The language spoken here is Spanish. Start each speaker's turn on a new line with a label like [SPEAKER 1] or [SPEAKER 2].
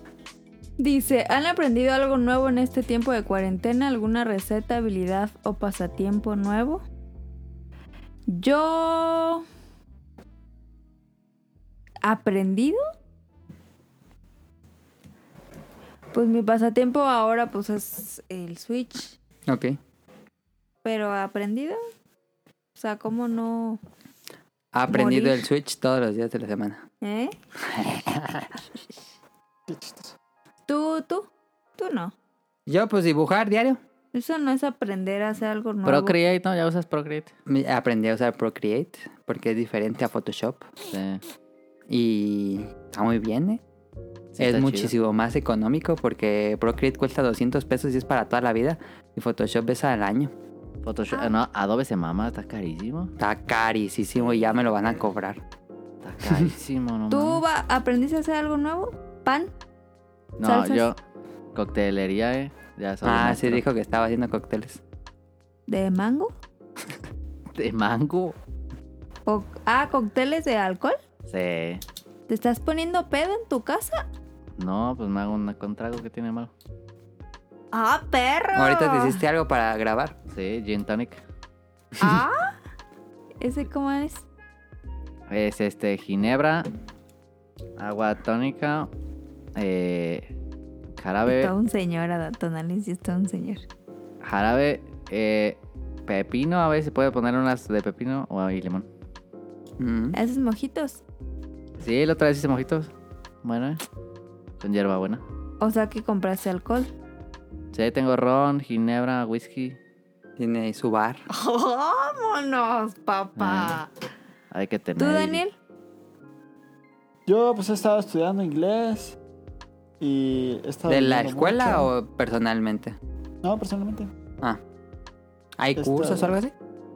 [SPEAKER 1] Dice, ¿han aprendido algo nuevo en este tiempo de cuarentena? ¿Alguna receta, habilidad o pasatiempo nuevo? Yo... ¿Aprendido? Pues mi pasatiempo ahora pues es el Switch,
[SPEAKER 2] Ok.
[SPEAKER 1] pero ¿aprendido? O sea, ¿cómo no?
[SPEAKER 2] Ha aprendido
[SPEAKER 1] Morir.
[SPEAKER 2] el Switch todos los días de la semana.
[SPEAKER 1] ¿Eh? ¿Tú, tú? Tú no.
[SPEAKER 2] Yo, pues dibujar diario.
[SPEAKER 1] Eso no es aprender a hacer algo nuevo.
[SPEAKER 3] Procreate, ¿no? Ya usas Procreate.
[SPEAKER 2] Me- Aprendí a usar Procreate porque es diferente a Photoshop.
[SPEAKER 3] Sí.
[SPEAKER 2] Y está muy bien, ¿eh?
[SPEAKER 3] Sí,
[SPEAKER 2] es
[SPEAKER 3] está
[SPEAKER 2] muchísimo más económico porque Procreate cuesta 200 pesos y es para toda la vida. Y Photoshop es al año.
[SPEAKER 3] chido. Photoshop.
[SPEAKER 2] Ah.
[SPEAKER 3] eh, No, Adobe se mama, está carísimo.
[SPEAKER 2] Está carísimo y ya me lo van a cobrar.
[SPEAKER 3] Está carísimo, no
[SPEAKER 1] ¿Tú
[SPEAKER 3] mames.
[SPEAKER 1] va- aprendiste a hacer algo nuevo? ¿Pan?
[SPEAKER 3] No,
[SPEAKER 1] salsas?
[SPEAKER 3] yo. Coctelería, ¿eh? Ya soy
[SPEAKER 2] ah,
[SPEAKER 3] maestro.
[SPEAKER 2] sí, dijo que estaba haciendo cócteles.
[SPEAKER 1] ¿De mango?
[SPEAKER 3] ¿De mango?
[SPEAKER 1] O, ah, cócteles de alcohol.
[SPEAKER 3] Sí.
[SPEAKER 1] ¿Te estás poniendo pedo en tu casa?
[SPEAKER 3] No, pues me hago un contrago que tiene malo.
[SPEAKER 1] ¡Ah, perro!
[SPEAKER 2] Ahorita te hiciste algo para grabar.
[SPEAKER 3] Sí, Gin Tonic.
[SPEAKER 1] ¡Ah! ¿Ese cómo es?
[SPEAKER 3] Es este, ginebra, agua tónica, eh, jarabe,
[SPEAKER 1] Está un señor, Tonali, sí está un señor.
[SPEAKER 3] jarabe, eh, pepino, a ver si puede poner unas de pepino o y limón.
[SPEAKER 2] Mm.
[SPEAKER 1] ¿Haces mojitos?
[SPEAKER 3] Sí, la otra vez hice mojitos. Bueno, eh, con hierba buena.
[SPEAKER 1] O sea que compraste alcohol.
[SPEAKER 3] Sí, tengo ron, ginebra, whisky.
[SPEAKER 2] Tiene ahí su bar.
[SPEAKER 4] ¡Vámonos,
[SPEAKER 2] Ah,
[SPEAKER 4] papá!
[SPEAKER 3] Hay que tener.
[SPEAKER 4] ¿Tú, Daniel?
[SPEAKER 5] Yo pues he estado estudiando inglés y he estado
[SPEAKER 2] ¿De la
[SPEAKER 5] leyendo
[SPEAKER 2] escuela
[SPEAKER 5] mucho.
[SPEAKER 2] o personalmente?
[SPEAKER 5] No, personalmente.
[SPEAKER 2] Ah. ¿Hay
[SPEAKER 5] Está
[SPEAKER 2] cursos o algo así?